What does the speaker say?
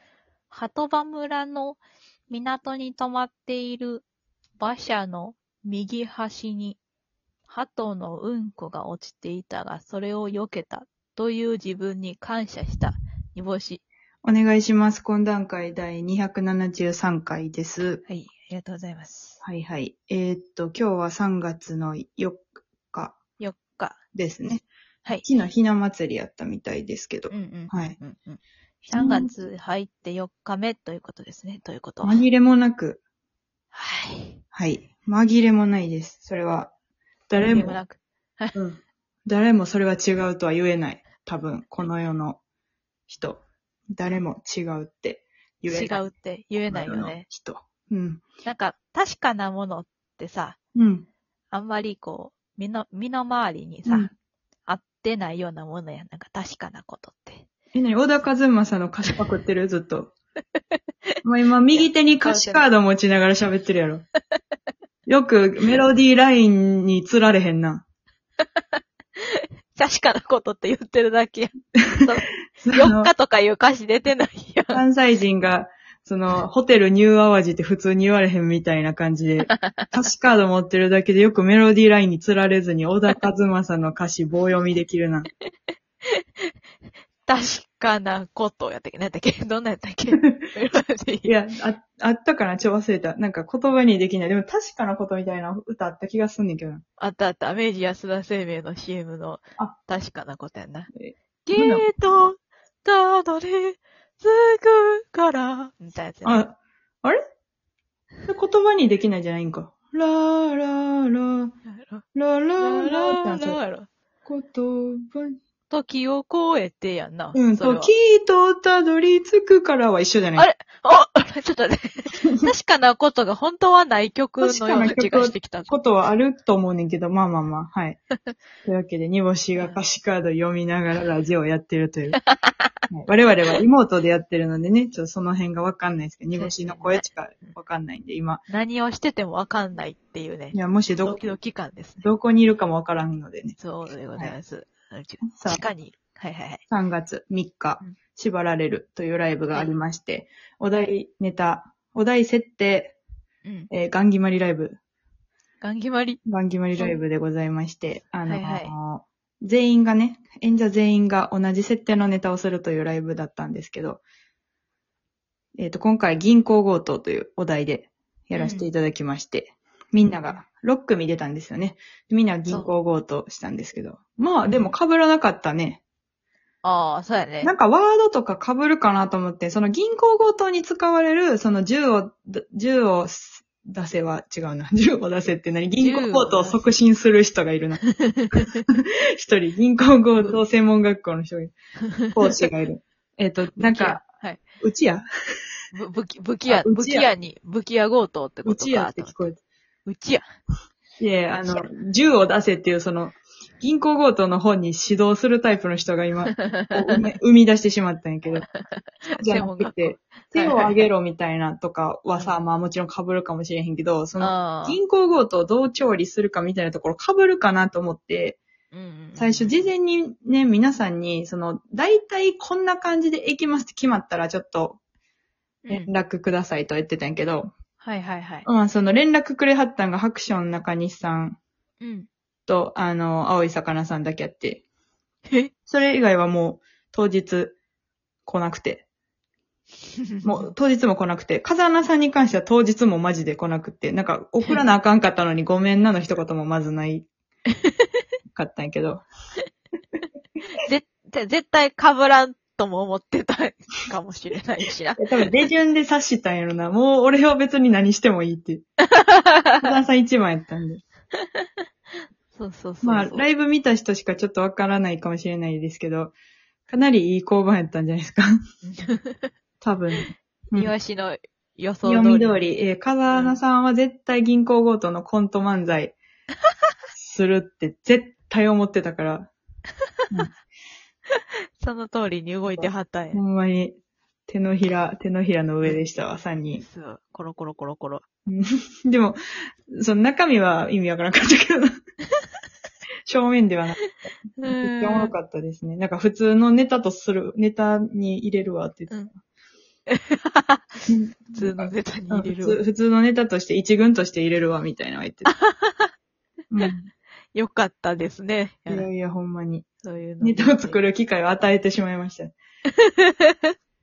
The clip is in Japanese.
鳩場村の港に泊まっている馬車の右端に鳩のうんこが落ちていたが、それを避けたという自分に感謝した煮干し。お願いします。懇談会第273回です。はい、ありがとうございます。はいはい。えーっと、今日は3月の4日4日。ですね。はい。昨日ひな祭りやったみたいですけどうん。うん。はい。うんうん、3月入って4日目ということですね。ということは。紛れもなく、はい。はい。紛れもないです。それは、誰でも、なく。うん誰もそれは違うとは言えない。多分、この世の人。誰も違うって言違えない。うって言えないよこの世のね。人。うん。なんか、確かなものってさ、うん。あんまりこう、身の、身の回りにさ、うん合ってないようなものやん。なんか確かなことって。え、なに、小田和正の歌詞パクってるずっと。もう今、右手に歌詞カード持ちながら喋ってるやろ。よくメロディーラインに釣られへんな。確かなことって言ってるだけやん。そ4の日とかいう歌詞出てないやん。関西人が、その、ホテルニューアワジって普通に言われへんみたいな感じで、歌詞カード持ってるだけでよくメロディーラインに釣られずに、小田和正の歌詞棒読みできるな。 確かなことやったっけ何やったっけ どんなんやった っけいや、あ、あったかなちょ、忘れた。なんか言葉にできない。でも確かなことみたいな歌あった気がすんねんけどな。あったあった。明治安田生命の CM のあ確かなことやんなえ。ゲート、たどり、着くから、みたいなやつやな。あ、あれ言葉にできないじゃないんか。ラーラーラーラーララーラーラってなっちゃうララ言葉に。時を超えてやんな。うん、それは時とたどり着くからは一緒じゃないあれお、ちょっとね、確かなことが本当はない曲のような気がしてきた。ことはあると思うねんけど、まあまあまあ、はい。 というわけで、煮干しが歌詞カード読みながらラジオをやってる という。はい我々は妹でやってるのでね、ちょっとその辺がわかんないですけど、煮干しの声しかわかんないんで、今。何をしててもわかんないっていうねい。や、もしドど、キドキ感ですね。どこにいるかもわからんのでね。そうでございます。はい、さあ地下に。はいはいはい。 3月3日うん、縛られるというライブがありまして、お題ネタ、お題設定、うん。えーガンギマリライブ、ガンギマリ。ガンギマリライブでございまして、あのーはい全員がね、演者全員が同じ設定のネタをするというライブだったんですけど、えっ、と、今回銀行強盗というお題でやらせていただきまして、みんなが6組出たんですよね。みんな銀行強盗したんですけど、まあでも被らなかったね。ああ、そうやねな。んかワードとか被るかなと思って、その銀行強盗に使われる、その銃を、銃を出せは違うな。 銃を出せって何銀行強盗を促進する人が いるな。一人、銀行強盗専門学校の人がい る。講師がいる。えっと、なん か、はい。うちやぶ武器、武器屋あ、武うち器や屋に、武器屋強盗ってこうとちやかって。聞こえた。うちや。いやいやあの、銃を出せっていう、その、銀行強盗の本に指導するタイプの人が今、こう埋め生み出してしまったんや けど。じゃなくて、手専門学校を上げろみたいなとかはさ、まあもちろん被るかもしれへんけど、その、ああ。銀行強盗をどう調理するかみたいなところ被るかなと思って、うんうん最初事前にね、皆さんに、その、大体こんな感じで行きますって決まったら、ちょっとうん連絡くださいと言ってたんやけど、はいはいはい。まあその連絡くれはったんがハクション中西さんうん。と、あの、青い魚さんだけやって、えそれ以外はもう当日来なく て、もう当日も来なくて、風穴さんに関しては当日もマジで来なくて、なんか送らなあかんかったのにごめんなの一言もまずない。かったんやけ ど。絶対、絶対被らんとも思ってたかもしれないしな。多分、出順で察したんやろな。もう俺は別に何してもいい って。風穴さん一番やったんで。そうそうそうそう。まあ、ライブ見た人しかちょっとわからないかもしれないですけど、かなりいい交番やったんじゃないです か。多分。うんイワシの予想読通みり。通り、えー、風穴さんは絶対銀行強盗のコント漫 才するって絶対思ってたから、その通りに動いてはったんやほ。んまに手のひら、手のひらの上でした わ、3人。そう。コロコロコロコロ。 でも、その中身は意味わからなかったけどな。正面ではなくて、うめっんちゃおもろかったですね。なんか普通のネタとする、ネタに入れるわって言ってた。普普通のネタに 入れ普通るわ。普通のネタとして、一軍として入れるわみたいなのは言 ってた。うよかったですね。ん、いやいや、ほんまに。そういうの。ネタを作る機会を与えてしまいま した。